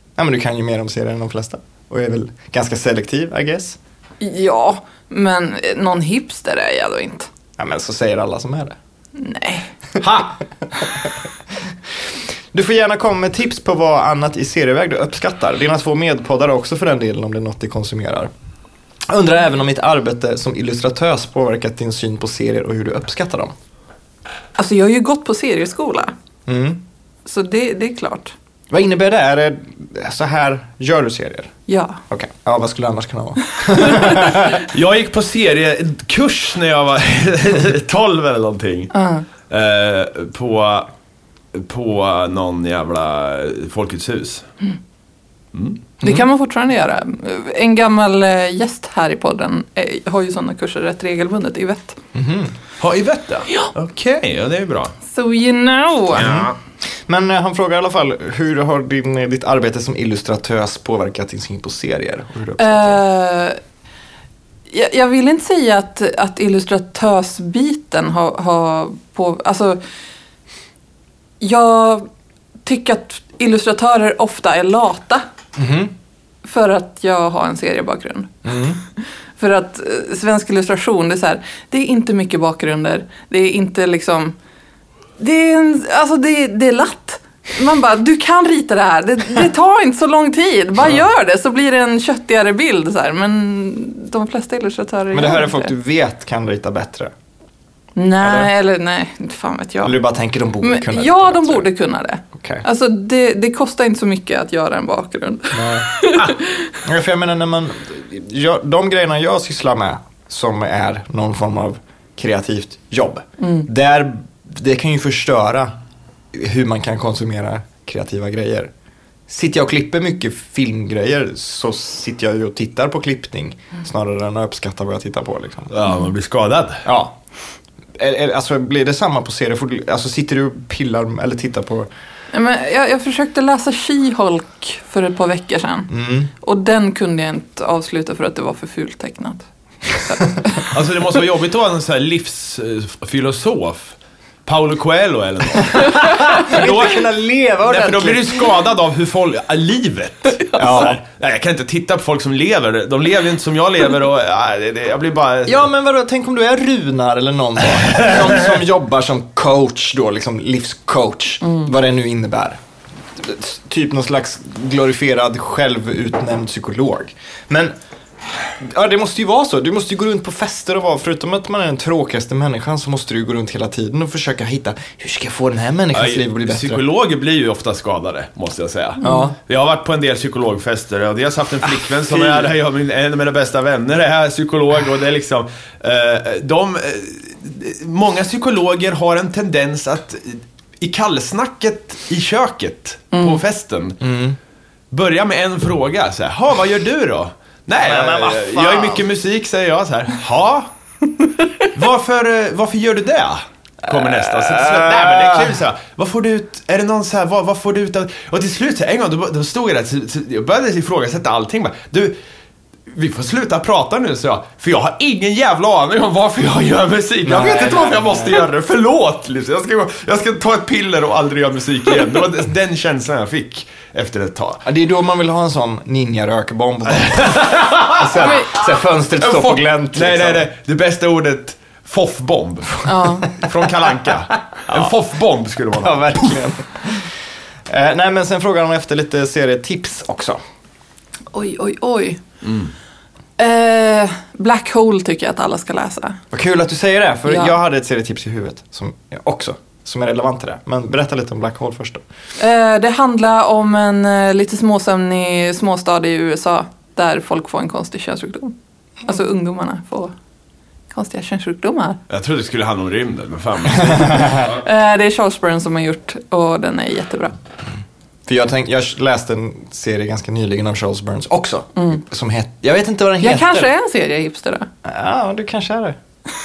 Ja, men du kan ju mer om serier än de flesta. Och är väl ganska selektiv, I guess. Ja, men eh, någon hipster är jag då inte. Ja, men så säger alla som är det. Nej. Ha! Du får gärna komma med tips på vad annat i serieväg du uppskattar. Dina två medpoddare också för den delen om det är något du konsumerar. Undrar även om mitt arbete som illustratörs påverkat din syn på serier och hur du uppskattar dem. Alltså jag har ju gått på serieskola, Mm. så det, det är klart. Vad innebär det? Är det så här gör du serier? Ja. Okej, ja vad skulle det annars kunna vara? Jag gick på seriekurs när jag var 12 eller någonting. Mm. Eh, på, på någon jävla Folkets hus. Det kan man fortfarande göra. En gammal eh, gäst här i podden eh, har ju sådana kurser rätt regelbundet, Yvette. Har Yvette? Ja. Okej, ja, det är bra. So you know. Ja. Men eh, han frågar i alla fall, hur har din, eh, ditt arbete som illustratörs påverkat din syn på serier? Och hur du uppskattar dem? Eh, jag, jag vill inte säga att, att illustratörsbiten har, har på... Alltså, jag tycker att illustratörer ofta är lata. Mhm, För att jag har en seriebakgrund. För att eh, svensk illustration, det är så här, det är inte mycket bakgrunder. Det är inte liksom... Det är, en, alltså det, det är latt. Man bara, du kan rita det här. Det, det tar inte så lång tid. Bara gör det så blir det en köttigare bild. Så här. Men de flesta illustratörer Men det gör här är inte folk det. du vet kan rita bättre. Nej, eller nej, fan vet jag. Eller du bara tänker de borde Men, kunna ja, rita de bättre. borde kunna det. Okej. Alltså det, det kostar inte så mycket att göra en bakgrund. Ja, för jag menar när man, jag, de grejerna jag sysslar med som är någon form av kreativt jobb. Där, det kan ju förstöra hur man kan konsumera kreativa grejer. Sitter jag och klipper mycket filmgrejer så sitter jag ju och tittar på klippning snarare än att uppskatta vad jag tittar på. Liksom. ja, man blir skadad. Ja. Är- är- Alltså blir det samma på serier? Får du- Alltså sitter du och pillar eller tittar på... Nej, Men jag, jag försökte läsa She-Hulk för ett par veckor sedan. Och den kunde jag inte avsluta för att det var för fult tecknat. Alltså det måste vara jobbigt att vara en sån här livsfilosof. Paolo Coelho eller något. För då, leva nej, för då blir du skadad av hur folk, äh, livet. Så Ja. här, Nej, jag kan inte titta på folk som lever. De lever ju inte som jag lever och äh, det, det, jag blir bara... Ja men vadå, tänk om du är Runar eller någon sån som, som jobbar som coach då, liksom livscoach. Vad det nu innebär. Mm. Typ någon slags glorifierad självutnämnd psykolog. Men ja, det måste ju vara så. Du måste ju gå runt på fester och vara, förutom att man är den tråkigaste människan så måste du ju gå runt hela tiden och försöka hitta, hur ska jag få den här människans liv att bli bättre? Psykologer blir ju ofta skadade, måste jag säga. Ja. Ah, Jag har varit på en del psykologfester och dels haft en flickvän som fy. är jag, och min, en av mina bästa vänner är psykolog och det är liksom... Eh, de, eh, många psykologer har en tendens att i kallsnacket i köket Mm. på festen börja med en fråga. Så här, "Ha, vad gör du då? Nej, Ja, men vad jag fan." gör mycket musik, säger jag så här. Ha? Varför, eh, varför gör du det? Kommer nästa. Så till slut, nej men det är kul så här. Vad får du ut, är det någon så här, vad, vad får du ut av... Och till slut så här, en gång, då, då stod jag där, så, så, jag började ifrågasätta allting bara. Du, vi får sluta prata nu, så jag. För jag har ingen jävla aning om varför jag gör musik. Jag Nej, vet inte nej, varför jag måste göra det. Förlåt! Liksom. Jag, ska, gå- jag ska ta ett piller och aldrig göra musik igen. Det var den känslan jag fick efter ett tag. Ja, det är då man vill ha en sån ninja-rökbomb. bara. Och sen, sen fönstret står på Foff- glänt. Nej, liksom. nej, nej. Det bästa ordet, foffbomb. Ja. Från Kalanka. En foffbomb skulle man Ja, ha. verkligen. Eh, nej, men sen frågar han efter lite serietips också. Oj, oj, oj. Eh, Black Hole tycker jag att alla ska läsa. Vad kul att du säger det, för Ja. jag hade ett serietips i huvudet som också som är relevant till det. Men berätta lite om Black Hole först då. Eh, det handlar om en eh, lite småsömnig småstad i USA där folk får en konstig könssjukdom. Alltså ungdomarna får konstiga könssjukdomar. Jag trodde det skulle handla om rymden, men fan. Eh, det är Charles Burns som har gjort och den är jättebra. För jag, tänk, jag läste en serie ganska nyligen av Charles Burns också. Som het, jag vet inte vad den Mm. Jag heter. kanske är en seriehipster då. Ja, du kanske är det.